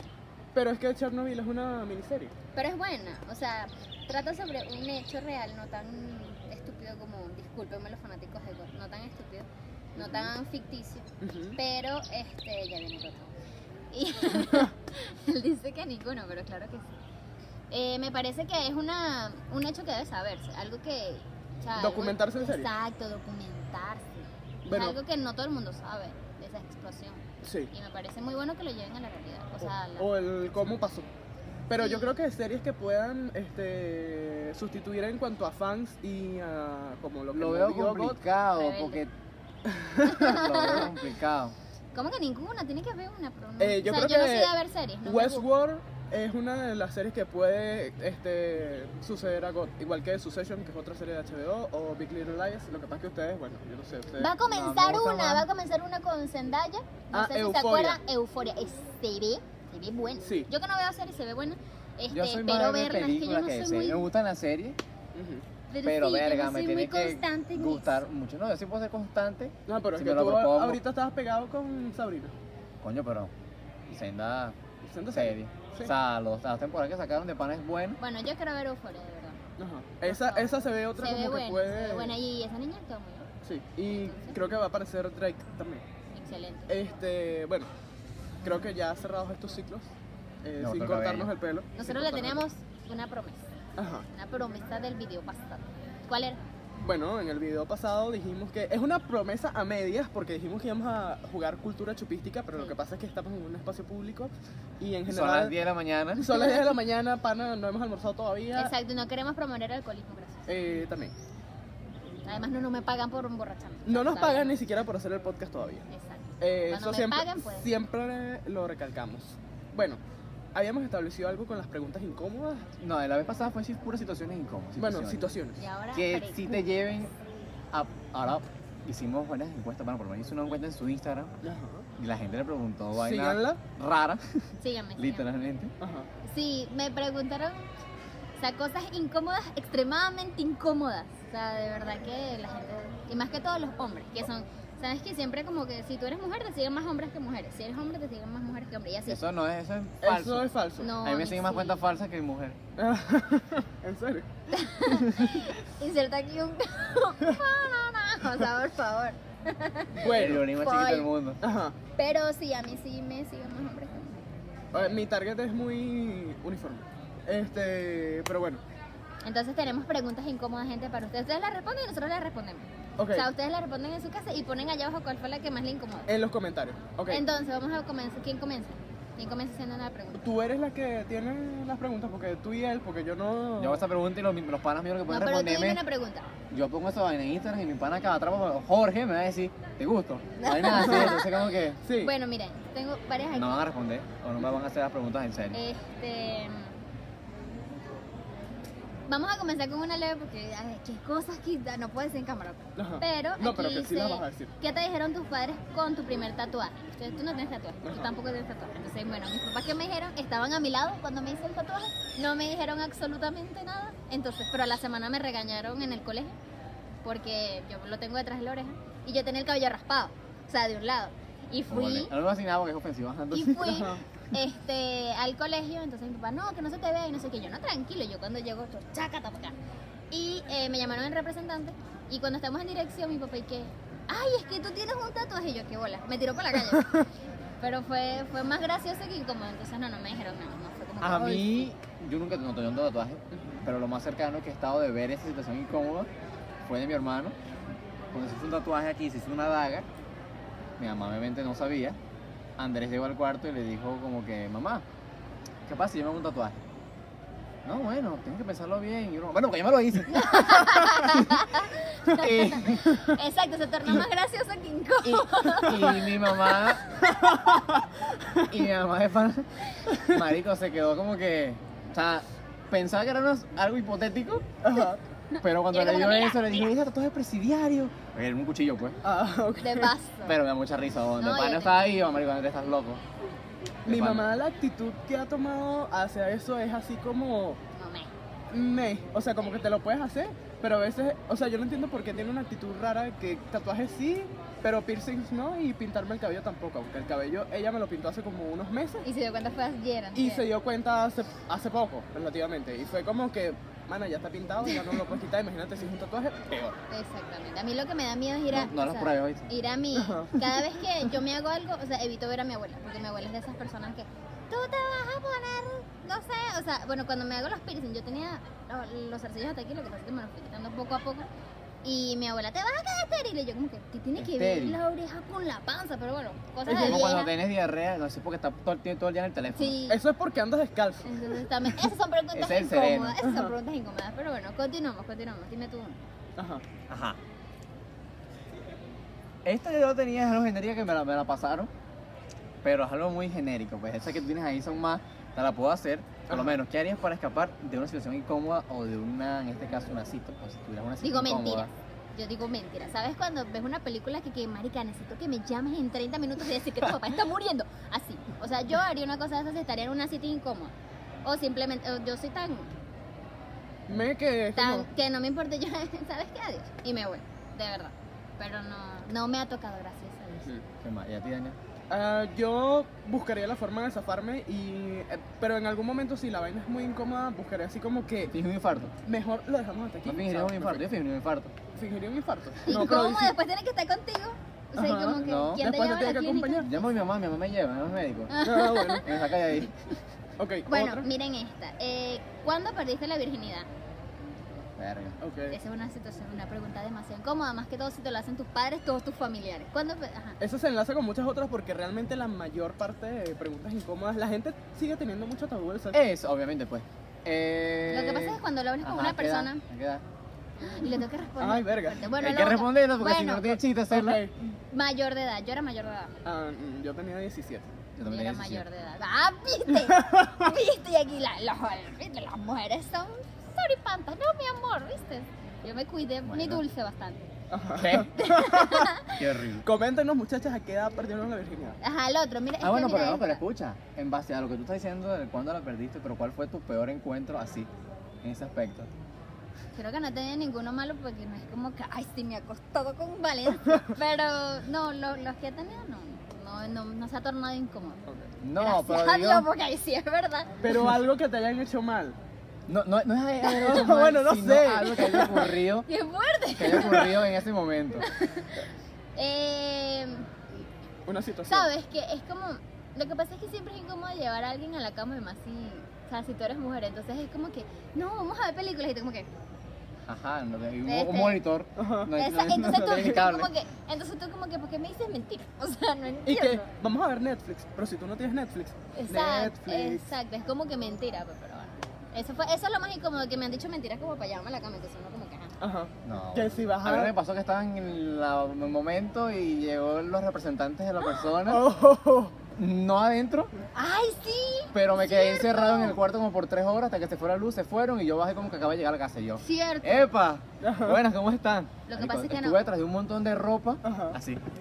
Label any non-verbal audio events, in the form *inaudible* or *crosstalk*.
Pero es que Chernobyl es una miniserie. Pero es buena, o sea, trata sobre un hecho real, no tan estúpido como, discúlpenme los fanáticos de God, no tan estúpido, no Ujú. tan ficticio, Ujú. pero este, ya viene el otro. *laughs* Y *laughs* él dice que ninguno, pero claro que sí. Eh, me parece que es una, un hecho que debe saberse, algo que... o sea, algo- Documentarse en serio. Exacto, documentarse. Bueno, Algo que no todo el mundo sabe de esa explosión. sí. Y me parece muy bueno que lo lleven a la realidad. O O, sea, la- o el cómo pasó. Pero yo Sí. creo que series que puedan este, sustituir en cuanto a fans y a como lo que Lo movió veo Glee. complicado *laughs* Rebelde. porque. Lo veo complicado. ¿Cómo que ninguna? Tiene que haber una, pero no. Eh, yo o sea, creo yo no que sé de ver series. No me gusta. Westworld es una de las series que puede este, suceder a God, igual que Succession, que es otra serie de HBO, o Big Little Lies. Lo que pasa es que ustedes, bueno, yo no sé, ustedes. Va a comenzar No, no, una, jamás. va a comenzar una con Zendaya. No Ah, sé si Euphoria. se acuerdan. Euforia. Se ve, se ve buena. Sí. Yo que no veo series, se ve buena. Este, Yo soy pero más de verla, es que yo películas no que de soy series. muy. Me gustan las series, Ujú. pero sí, yo no verga, me soy muy tiene constante que en gustar eso. mucho. No, yo sí puedo ser constante. No, pero Si es me que lo tú propongo. ahorita estabas pegado con Sabrina. Coño, pero. Senda Senda serie. Sí. O sea, los- las temporadas que sacaron de pana es bueno. Bueno, yo quiero ver Euforia, de verdad. Ajá. Esa, favor. esa se ve otra se como ve que buena. puede. Se ve buena. Y esa niña está muy bien. Sí. Y Entonces. creo que va a aparecer Drake también. Excelente. Este, bueno, creo que ya cerrados estos ciclos. eh, No, sin otro cortarnos cabello. el pelo. sin Nosotros le cortarnos el teníamos una promesa. pelo. Ajá. Una promesa del video pasado. ¿Cuál era? Bueno, en el video pasado dijimos que es una promesa a medias porque dijimos que íbamos a jugar cultura chupística, pero lo que pasa es que estamos en un espacio público y en Son las general 10 de la mañana. son las 10 de la mañana, pana, no hemos almorzado todavía. Exacto, no queremos promover el alcoholismo, gracias. Eh, también. Además, no, no me pagan por emborracharme. No nos ¿sabes? pagan ni siquiera por hacer el podcast todavía. Exacto. Eh, Cuando eso me siempre, paguen, pues. siempre lo recalcamos. Bueno, habíamos establecido algo con las preguntas incómodas. No, la vez pasada fue así, puras situaciones incómodas. Bueno, situaciones. situaciones. Y ahora. que pregunta. si te lleven a, ahora hicimos buenas encuestas bueno por lo menos hice una encuesta en su Instagram Ajá. y la gente le preguntó vainas Síganla. raras Síganme. síganme. *laughs* literalmente Ajá. Sí, me preguntaron. O sea, cosas incómodas, extremadamente incómodas. O sea, de verdad que la gente. Y más que todos los hombres, que son. Sabes que siempre como que si tú eres mujer te siguen más hombres que mujeres. Si eres hombre te siguen más mujeres que hombres. Y así. eso no es eso es Eso falso es falso. No, a mí me siguen más sí. cuentas falsas que mujeres *laughs* en serio. Inserta aquí un. *laughs* o sea, por favor. el Bueno, leonismo más chiquito del Fal- mundo ajá. Pero sí, a mí sí me siguen más hombres que mujeres. Eh, Mi target es muy uniforme. Este, pero bueno. Entonces tenemos preguntas incómodas, gente, para ustedes. Ustedes las responden y nosotros las respondemos. Ok. O sea, ustedes las responden en su casa y ponen allá abajo cuál fue la que más le incomoda. En los comentarios. Ok. Entonces, vamos a comenzar. ¿Quién comienza? ¿Quién comienza haciendo la pregunta? tú eres la que tiene las preguntas porque tú y él, porque yo no. yo hago esa pregunta y los, los panas míos lo que No, pueden pero tú dime responderme una pregunta. yo pongo esa vaina en Instagram y mi pana cada trapo Jorge me va a decir te gusto a mí me va a decir entonces como que Sí. Bueno, miren, tengo varias aquí. no van a Eh, responder o no me van a hacer las preguntas en serio Este. Vamos a comenzar con una leve porque, a ver, qué cosas que no puedes en cámara. Ajá. Pero no, aquí pero que sí dice- las vas a decir. ¿Qué te dijeron tus padres con tu primer tatuaje? Entonces, tú no tienes tatuaje, tú Ajá. tampoco tienes tatuaje. Entonces, bueno, mis papás que me dijeron, estaban a mi lado cuando me hice el tatuaje, no me dijeron absolutamente nada. Entonces, pero a la semana me regañaron en el colegio porque yo lo tengo detrás de la oreja y yo tenía el cabello raspado, o sea, de un lado. Y fui Órale. No lo vas a nada porque es ofensivo. ajá, *laughs* y entonces- fui este, al colegio, entonces mi papá, no, que no se te vea, y no sé qué, yo no, tranquilo, yo cuando llego, yo, chácata para acá. Y eh, me llamaron el representante, y cuando estamos en dirección, mi papá, y que, ay, es que tú tienes un tatuaje, y yo, qué bola, me tiró para la calle. *laughs* Pero fue, fue más gracioso que como, entonces no, no me dijeron nada, no, fue como que, A "Ay, mí, yo nunca no tenía un tatuaje, pero lo más cercano que he estado de ver esa situación incómoda fue de mi hermano. Cuando se hizo un tatuaje aquí, se hizo una daga. Mi mamá obviamente no sabía. Andrés llegó al cuarto y le dijo como que, mamá, ¿qué pasa si yo me hago un tatuaje? No, bueno, tengo que pensarlo bien. Y uno, bueno, porque yo me lo hice. *laughs* Eh, y, Exacto, se *laughs* tornó más gracioso que incómodo. y, y mi mamá y mi mamá de fan marico se quedó como que o sea pensaba que era unos- algo hipotético Ajá. pero cuando Y era le como dio que, "Ah, eso le dije ese tatuaje es presidiario era un cuchillo pues Ah, ok. De paso. *laughs* pero me da mucha risa donde No, no, yo pana te- estaba ahí oh, marico Andrés, estás loco De Mi pana. mamá, la actitud que ha tomado hacia eso es así como. No me. Me, o sea, como que te lo puedes hacer, pero a veces, o sea, yo no entiendo por qué tiene una actitud rara que tatuajes sí, pero piercings no y pintarme el cabello tampoco, aunque el cabello ella me lo pintó hace como unos meses Y se dio cuenta fue ayer. y antier. se dio cuenta hace, hace poco, relativamente, y fue como que, mana, ya está pintado, ya no lo puedes quitar, imagínate si es un tatuaje, peor. Exactamente. A mí lo que me da miedo es ir a. no, no o las sea, pruebes ¿oíste? ir *laughs* a mi. Ajá. Cada vez que yo me hago algo, o sea, evito ver a mi abuela, porque mi abuela es de esas personas que. Tú te vas a poner. No sé, o sea, bueno, cuando me hago los piercing, yo tenía los, los zarcillos hasta aquí, lo que pasa es que me los fui quitando poco a poco. Y mi abuela, te vas a quedar estéril. Y yo, como que, ¿qué tiene que ver Estéril. la oreja con la panza? Pero bueno, cosas es de como cuando vieja. tienes diarrea no sé porque estás todo el, tiempo- todo el día en el teléfono Sí. Eso es porque andas descalzo. Entonces también, esas son preguntas *laughs* Ese es el sereno. incómodas, esas son preguntas incómodas, pero bueno, continuamos, continuamos, dime tú uno. Ajá. Ajá. Esta yo tenía es algo genérica que me la, me la pasaron, pero es algo muy genérico. Pues esa que tú tienes ahí son más, te la puedo hacer. Por lo Ajá. menos, ¿qué harías para escapar de una situación incómoda o de una, en este caso, una cita? O si tuvieras una cita Digo incómoda. mentiras. Yo digo mentiras. ¿Sabes cuando ves una película que, que marica, necesito que me llames en 30 minutos y decir que tu papá está muriendo? Así. O sea, yo haría una cosa de esas, estaría en una cita incómoda. O simplemente, o yo soy tan, Me que es tan, como, que no me importa, *laughs* yo, ¿sabes qué? Adiós. Y me voy, de verdad. Pero no, no me ha tocado, gracias a Dios. Sí. ¿Qué más? ¿Y a ti, Daniel? Ah, yo buscaría la forma de zafarme y, eh, pero en algún momento si la vaina es muy incómoda, buscaré así como que Fingí un infarto. mejor lo dejamos hasta aquí. No fingiría ¿sabes? un infarto, yo fingí un infarto. Fingiría un *laughs* infarto. ¿Y No, pero cómo dice- después tiene que estar contigo? O sea, Ajá, como que, no. ¿quién te Después llama te tiene a la que clínica? acompañar. Llamo a mi mamá, mi mamá me lleva, no es médico. Ah, *laughs* bueno. Me saca de ahí. Ok, Bueno, otra. miren esta. Eh, ¿Cuándo perdiste la virginidad? Verga. Ok. Esa es una situación, una pregunta demasiado incómoda, más que todo si te lo hacen tus padres, todos tus familiares. ¿Cuándo? fue? Ajá. Eso se enlaza con muchas otras porque realmente la mayor parte de preguntas incómodas, la gente sigue teniendo mucho tabú del sexo. Eso, obviamente, pues. Eh, Lo que pasa es que cuando lo hablas con ajá, una ¿qué edad? persona ¿A qué edad? y le tengo que responder. Ay, verga. fuerte. Bueno, Hay lo que otro- responderlo porque si bueno, no tiene chiste hacerlo. Ok. mayor de edad, yo era mayor de edad. Ah, mm, yo tenía 17. Yo Yo también era tenía 17. mayor de edad. Ah, viste. *laughs* viste, y aquí la- los- viste, las mujeres son soripantas. No, mi amor, viste. Yo me cuidé mi Bueno. dulce bastante. ¿Qué? Qué horrible. Coméntenos, muchachas, a qué edad perdieron la virginidad. Ajá, el otro, mira. Ah, este, bueno, mira pero, no, esta. pero escucha, en base a lo que tú estás diciendo de cuándo la perdiste, pero cuál fue tu peor encuentro así, en ese aspecto. Creo que no tenía ninguno malo porque no es como que, ay, sí, me acostó *laughs* con Valencia. Pero no, lo- los que he tenido no, no, no, no se ha tornado incómodo. Ok. No, Gracias pero a digo, Dios, porque ahí sí es verdad. *laughs* Pero algo que te hayan hecho mal. no, no, no es algo hecho No, mal, bueno, no sino sé. algo que haya ocurrido, ¡Qué fuerte! que haya ocurrido en ese momento. Eh, Una situación. Sabes que es como, lo que pasa es que siempre es incómodo llevar a alguien a la cama y más si, o sea, si tú eres mujer, entonces es como que, no, vamos a ver películas y tú como que, Ajá, no, de- un, Este. un monitor. Ajá. No, esa- no- no entonces tú, tiene ni tú cable. como que, entonces tú como que, ¿por qué me dices mentira? *laughs* O sea, no Y que entiendo. vamos a ver Netflix, pero si tú no tienes Netflix, Exacto, Netflix. exacto, es como que mentira, pues, pero bueno. Eso, fue, eso es lo más incómodo, que me han dicho mentiras como para llevarme a la cama, entonces uno como que, ajá. Ajá. No. Que si vas A mí a- me pasó que estaban en la- en el momento y llegó los representantes de la persona. Oh, No adentro, ¡Ay, sí! pero me quedé encerrado en el cuarto como por tres horas hasta que se fuera la luz, se fueron y yo bajé como que acaba de llegar a la casa y yo. Cierto. ¡Epa! Buenas, ¿cómo están? Lo Marico, que pasa es que estuve no. detrás de un montón de ropa, Ajá. así,